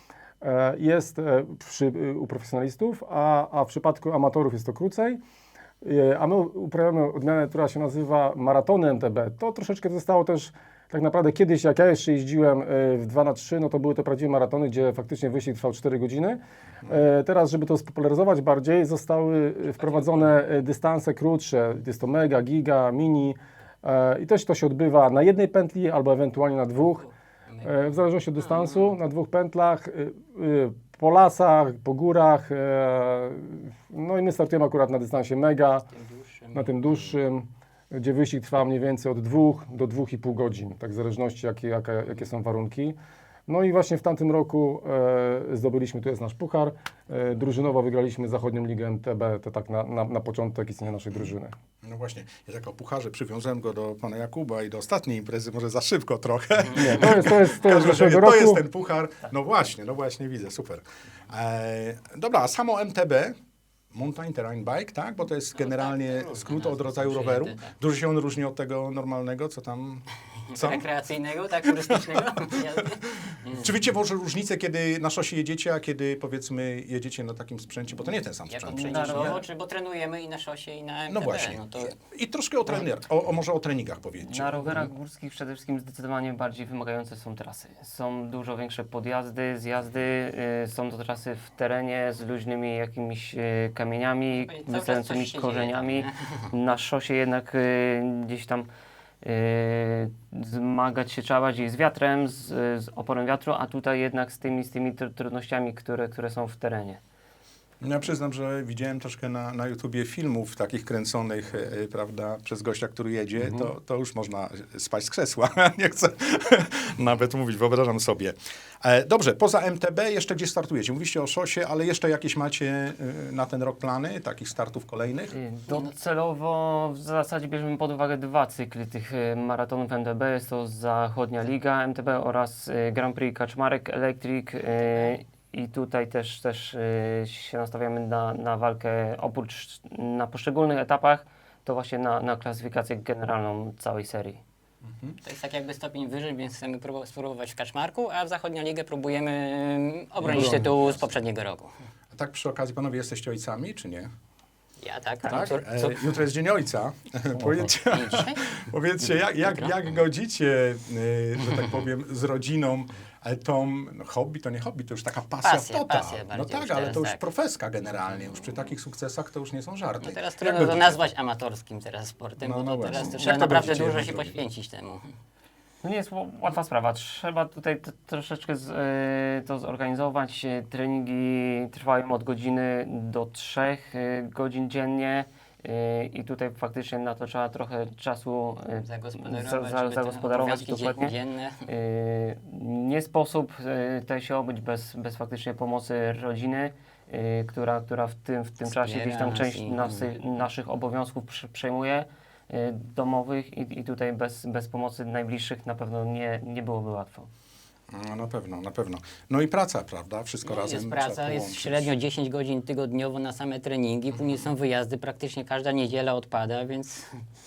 E, Jest e, przy, y, u profesjonalistów, a, a w przypadku amatorów jest to krócej. E, A my uprawiamy odmianę, która się nazywa maratony MTB. To troszeczkę zostało też tak naprawdę kiedyś, jak ja jeszcze jeździłem e, w 2 na 3 no to były to prawdziwe maratony, gdzie faktycznie wyścig trwał 4 godziny. E, Teraz, żeby to spopularyzować bardziej, zostały wprowadzone dystanse krótsze. Jest to mega, giga, mini. I też to się odbywa na jednej pętli albo ewentualnie na dwóch. E, W zależności od dystansu, na dwóch pętlach, y, y, po lasach, po górach. e, No i my startujemy akurat na dystansie mega, na tym dłuższym, gdzie wyścig trwa mniej więcej od 2 do 2,5 godzin, tak w zależności jakie, jakie, jakie są warunki. No i właśnie w tamtym roku e, zdobyliśmy, tu jest nasz puchar, e, drużynowo wygraliśmy Zachodnią Ligę MTB, to tak na, na, na początek istnienia naszej drużyny. No właśnie, ja tak o pucharze przywiązałem go do pana Jakuba i do ostatniej imprezy, może za szybko trochę. Nie, to jest, to jest, to jest to roku. jest ten puchar. No właśnie, no właśnie widzę, super. E, dobra, a samo MTB, Mountain Terrain Bike, tak? Bo to jest generalnie tak, skrót od rodzaju roweru. Dużo się on różni od tego normalnego, co tam... Co? Rekreacyjnego, tak? Turystycznego? Czy wiecie może różnicę, kiedy na szosie jedziecie, a kiedy powiedzmy jedziecie na takim sprzęcie, bo to nie ten sam sprzęt. treningowo, czy bo trenujemy i na szosie, i na MTB. No właśnie. No to I troszkę o, trener, o, o może o treningach powiedzcie. Na rowerach górskich przede wszystkim zdecydowanie bardziej wymagające są trasy. Są dużo większe podjazdy, zjazdy, y, są to trasy w terenie z luźnymi jakimiś y, kamieniami, Cały czas wystającymi coś się korzeniami. dzieje Na szosie jednak y, gdzieś tam zmagać się trzeba bardziej z wiatrem, z, z oporem wiatru, a tutaj jednak z tymi, z tymi tr- trudnościami, które, które są w terenie. Ja przyznam, że widziałem troszkę na, na YouTubie filmów takich kręconych, e, e, prawda, przez gościa, który jedzie, to, to już można spać z krzesła. Nie chcę nawet mówić, wyobrażam sobie. E, dobrze, poza MTB jeszcze gdzie startujecie? Mówiliście o szosie, ale jeszcze jakieś macie e, na ten rok plany, takich startów kolejnych? Docelowo w zasadzie bierzemy pod uwagę dwa cykly tych maratonów MTB. Jest to Zachodnia Liga MTB oraz Grand Prix Kaczmarek Electric. y, I tutaj też, też y, się nastawiamy na, na walkę oprócz na poszczególnych etapach, to właśnie na, na klasyfikację generalną całej serii. To jest tak jakby stopień wyżej, więc chcemy próbować, spróbować w Kaczmarku, a w Zachodnią Ligę próbujemy mm, obronić tytuł z poprzedniego roku. A tak przy okazji, panowie, jesteście ojcami, czy nie? Ja tak, Tak? Cór, E, cór, jutro jest Dzień Ojca. powiedzcie, powiedzcie jak, jak, jak godzicie, e, że tak powiem, z rodziną e, tą no, hobby, to nie hobby, to już taka pasja, Pasja, pasja no tak, ale to już tak. profeska generalnie. Już przy takich sukcesach to już nie są żarty. No teraz trudno to nazwać amatorskim teraz sportem, No, bo no to teraz to trzeba to naprawdę dużo się poświęcić temu. No nie jest łatwa sprawa. Trzeba tutaj troszeczkę z, y, to zorganizować. Y, Treningi trwają od godziny do trzech y, godzin dziennie. y, I tutaj faktycznie na to trzeba trochę czasu y, Zagospodarować, za- żeby te zagospodarować obowiązki dzie- dokładnie. dzienne. Y, Nie sposób y, tutaj się obyć bez, bez faktycznie pomocy rodziny, y, która, która w tym, w tym czasie gdzieś tam nas część i- nasy, naszych obowiązków przy- przejmuje domowych i, i tutaj bez, bez pomocy najbliższych na pewno nie, nie byłoby łatwo. No, na pewno, na pewno. No i praca, prawda? Wszystko No, razem jest praca, jest średnio 10 godzin tygodniowo na same treningi, później są wyjazdy, praktycznie każda niedziela odpada, więc